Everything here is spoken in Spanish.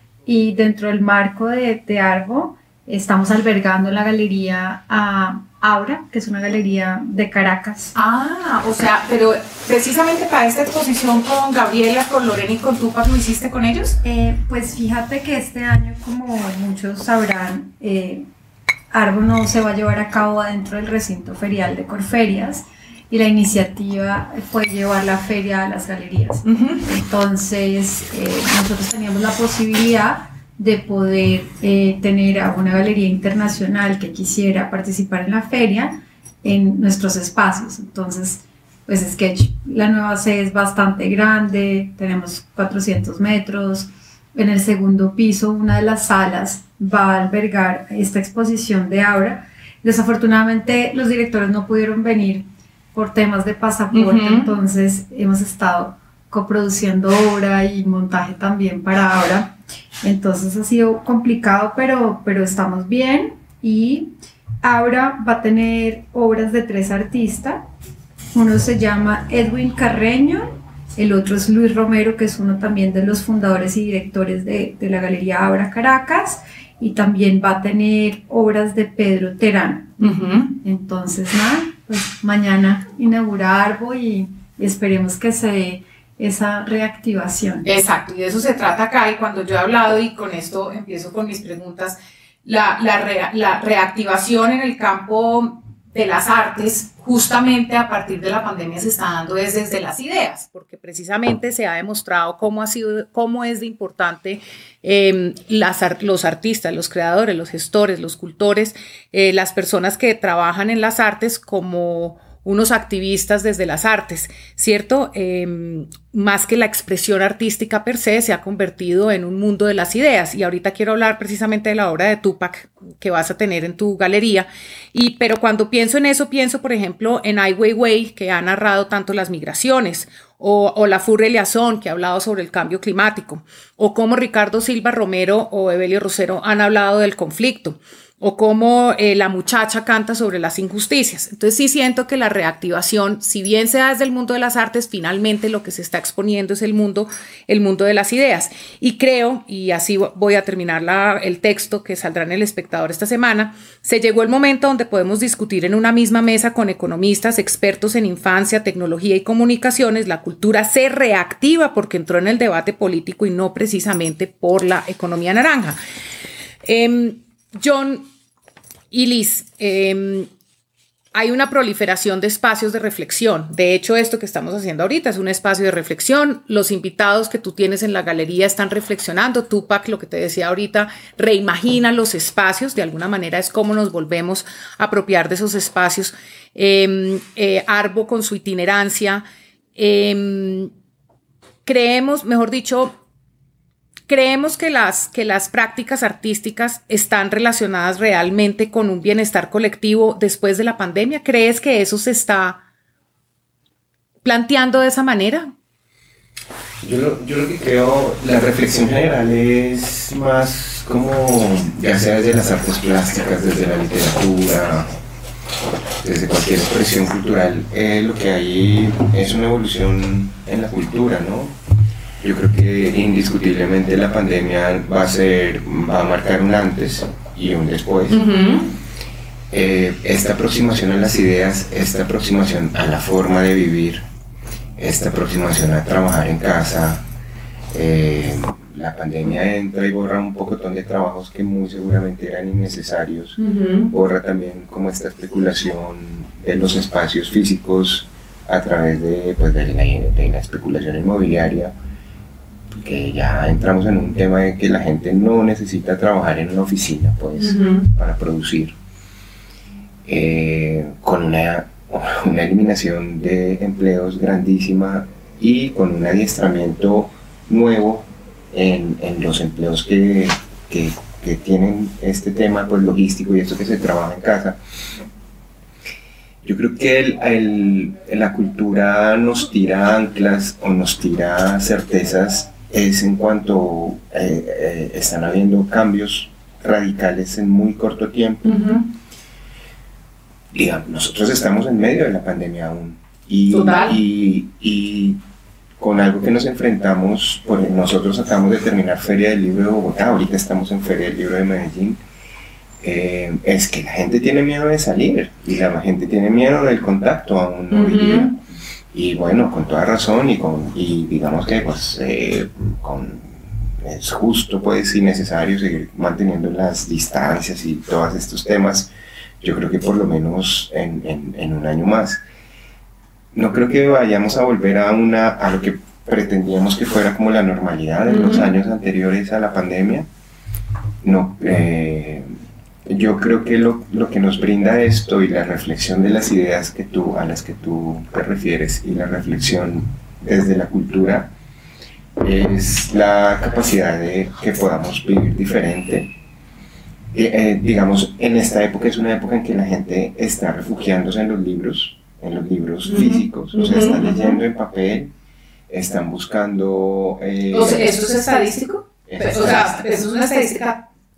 Y dentro del marco de, de Arbo, estamos albergando en la galería a, Aura, que es una galería de Caracas. Ah, o sea, pero precisamente para esta exposición con Gabriela, con Lorena y con Tupac, ¿lo hiciste con ellos? Eh, pues fíjate que este año, como muchos sabrán, eh, Arbo no se va a llevar a cabo adentro del recinto ferial de Corferias y la iniciativa fue llevar la feria a las galerías. Entonces, eh, nosotros teníamos la posibilidad de poder eh, tener a una galería internacional que quisiera participar en la feria en nuestros espacios. Entonces, pues Sketch, la nueva sede es bastante grande, tenemos 400 metros. En el segundo piso, una de las salas va a albergar esta exposición de Aura. Desafortunadamente, los directores no pudieron venir por temas de pasaporte, entonces hemos estado coproduciendo obra y montaje también para Aura. Entonces ha sido complicado, pero, pero estamos bien y ahora va a tener obras de tres artistas. Uno se llama Edwin Carreño, el otro es Luis Romero, que es uno también de los fundadores y directores de, de la Galería Abra Caracas, y también va a tener obras de Pedro Terán. Entonces, nada, pues mañana inaugura Arbo y, esperemos que se esa reactivación. Exacto, y de eso se trata acá. Y cuando yo he hablado, y con esto empiezo con mis preguntas, la, la, la reactivación en el campo de las artes, justamente a partir de la pandemia se está dando es desde las ideas, porque precisamente se ha demostrado cómo, ha sido, cómo es de importante las, los artistas, los creadores, los gestores, los cultores, eh, las personas que trabajan en las artes como unos activistas desde las artes, ¿cierto? Em, más que la expresión artística per se, se ha convertido en un mundo de las ideas. Y ahorita quiero hablar precisamente de la obra de Tupac que vas a tener en tu galería. Y, pero cuando pienso en eso, pienso, por ejemplo, en Ai Weiwei, que ha narrado tanto las migraciones, o, la Furre Liazón, que ha hablado sobre el cambio climático, o como Ricardo Silva Romero o Evelio Rosero han hablado del conflicto o cómo eh, la muchacha canta sobre las injusticias. Entonces sí siento que la reactivación, si bien se da desde el mundo de las artes, finalmente lo que se está exponiendo es el mundo, el mundo de las ideas. Y creo, y así voy a terminar la, el texto que saldrá en El Espectador esta semana, se llegó el momento donde podemos discutir en una misma mesa con economistas, expertos en infancia, tecnología y comunicaciones, la cultura se reactiva porque entró en el debate político y no precisamente por la economía naranja. Eh, John, y Liz, em, hay una proliferación de espacios de reflexión. De hecho, esto que estamos haciendo ahorita es un espacio de reflexión. Los invitados que tú tienes en la galería están reflexionando. Tupac, lo que te decía ahorita, reimagina los espacios. De alguna manera es cómo nos volvemos a apropiar de esos espacios. Em, eh, Arbo con su itinerancia. Em, creemos, mejor dicho, Creemos que las, que las prácticas artísticas están relacionadas realmente con un bienestar colectivo después de la pandemia. ¿Crees que eso se está planteando de esa manera? Yo lo, que creo, la reflexión general es más como, ya sea desde las artes plásticas, desde la literatura, desde cualquier expresión cultural, eh, lo que hay es una evolución en la cultura, ¿no? Yo creo que indiscutiblemente la pandemia va a ser, va a marcar un antes y un después. Eh, esta aproximación a las ideas, esta aproximación a la forma de vivir, esta aproximación a trabajar en casa, eh, la pandemia entra y borra un poco de trabajos que muy seguramente eran innecesarios, borra también como esta especulación de los espacios físicos a través de, pues, de, la, de la especulación inmobiliaria que ya entramos en un tema de que la gente no necesita trabajar en una oficina pues, para producir, eh, con una, una, eliminación de empleos grandísima y con un adiestramiento nuevo en, en los empleos que, que, que, tienen este tema pues, logístico y esto que se trabaja en casa. Yo creo que el, el, la cultura nos tira anclas o nos tira certezas es en cuanto eh, eh, están habiendo cambios radicales en muy corto tiempo. Digamos, nosotros estamos en medio de la pandemia aún. Y, y, y, con algo que nos enfrentamos, pues nosotros acabamos de terminar Feria del Libro de Bogotá, ahorita estamos en Feria del Libro de Medellín. eh, es que la gente tiene miedo de salir y la gente tiene miedo del contacto aún día. Y bueno, con toda razón y, con, y digamos que pues eh, con, es justo pues y necesario seguir manteniendo las distancias y todos estos temas, yo creo que por lo menos en, en, en un año más. No creo que vayamos a volver a, una, a lo que pretendíamos que fuera como la normalidad de los años anteriores a la pandemia. No, eh, yo creo que lo, lo, que nos brinda esto y la reflexión de las ideas que tú, a las que tú te refieres y la reflexión desde la cultura es la capacidad de que podamos vivir diferente. Eh, eh, digamos, en esta época es una época en que la gente está refugiándose en los libros, en los libros físicos, o sea, están leyendo en papel, están buscando... Eh, o sea, ¿eso es estadístico? Es o sea, ¿eso es una estadística